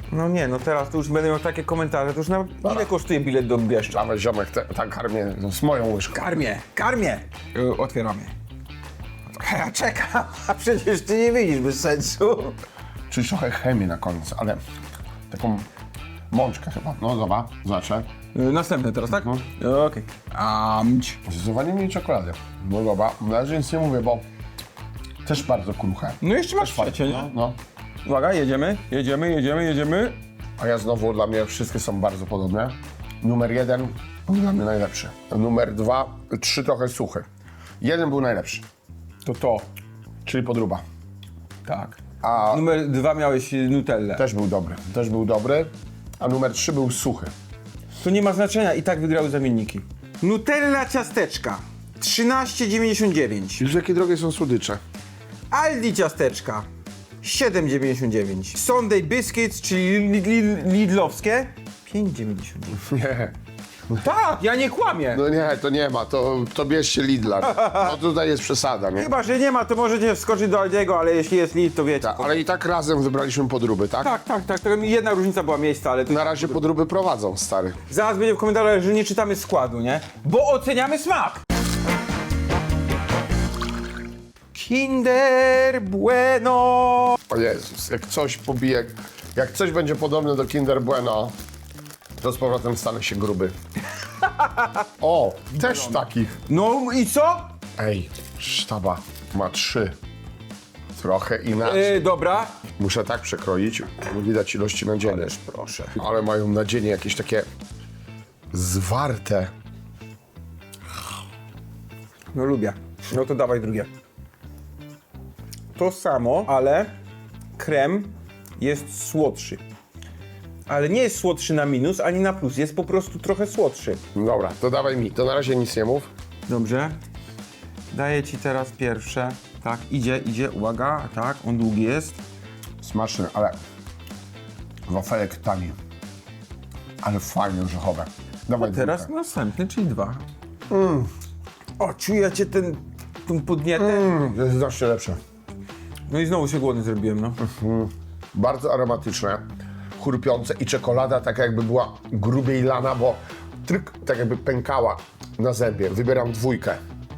No nie, no teraz to już będę miał takie komentarze, to już na ile kosztuje bilet do Bieszcza? Dawaj ziomek, te, tak karmię z moją łyżką. Karmię, karmię! Y, otwieramy. Ja czekam, a przecież ty nie widzisz bez sensu. Czuć trochę chemii na koniec, ale taką mączkę chyba. No dobra, zobaczę. Y, następne teraz, tak? Okej. Amć. Zdecydowanie mniej czekolady. No dobra, na razie nic nie mówię, bo też bardzo kruche. No jeszcze masz trzecie, nie? No. Uwaga, jedziemy, jedziemy, jedziemy, jedziemy. A ja znowu, dla mnie wszystkie są bardzo podobne. Numer jeden był dla mnie najlepszy. Numer dwa, trzy trochę suchy. Jeden był najlepszy, To to. czyli podruba. Tak. A Numer dwa miałeś Nutellę. też był dobry, też był dobry. A numer trzy był suchy. To nie ma znaczenia, i tak wygrały zamienniki. Nutella ciasteczka. 13,99. Już jakie drogie są słodycze. Aldi ciasteczka 7,99. Sunday Biscuits, czyli li- li- Lidlowskie 5,99. Nie, Tak, ja nie kłamię. no nie, to nie ma, to, to bierzcie Lidla. No tutaj jest przesada, nie? Chyba, że nie ma, to możecie wskoczyć do Aldiego, ale jeśli jest Lidl, to wiecie. Tak, ale i tak razem wybraliśmy podróby, tak? Tak, tak, tak. Tylko jedna różnica była miejsca, ale to... Na razie podróby prowadzą, stary. zaraz będzie w komentarzach, że nie czytamy składu, nie? Bo oceniamy smak. Kinder Bueno. O Jezus, jak coś pobije, jak coś będzie podobne do Kinder Bueno, to z powrotem stanę się gruby. O, też takich. No i co? Ej, sztaba ma trzy. Trochę inaczej. Yy, dobra. Muszę tak przekroić, bo widać ilości nadzienia. Proszę. Ale mają nadzienie jakieś takie zwarte. No lubię. No to dawaj drugie. To samo, ale krem jest słodszy. Ale nie jest słodszy na minus, ani na plus. Jest po prostu trochę słodszy. Dobra, to dawaj mi. To na razie nic nie mów. Dobrze. Daję ci teraz pierwsze. Tak, idzie, idzie, uwaga, tak, on długi jest. Smaczny, ale wafelek tani. Ale fajne, orzechowe. Dawaj Teraz dwójkę. następny, czyli dwa. O, czujecie ten, tą podnietę? Mm, to jest znacznie lepsze. No i znowu się głodny zrobiłem, no. Bardzo aromatyczne, chrupiące i czekolada taka jakby była grubiej lana, bo tryk tak jakby pękała na zębie. Wybieram dwójkę.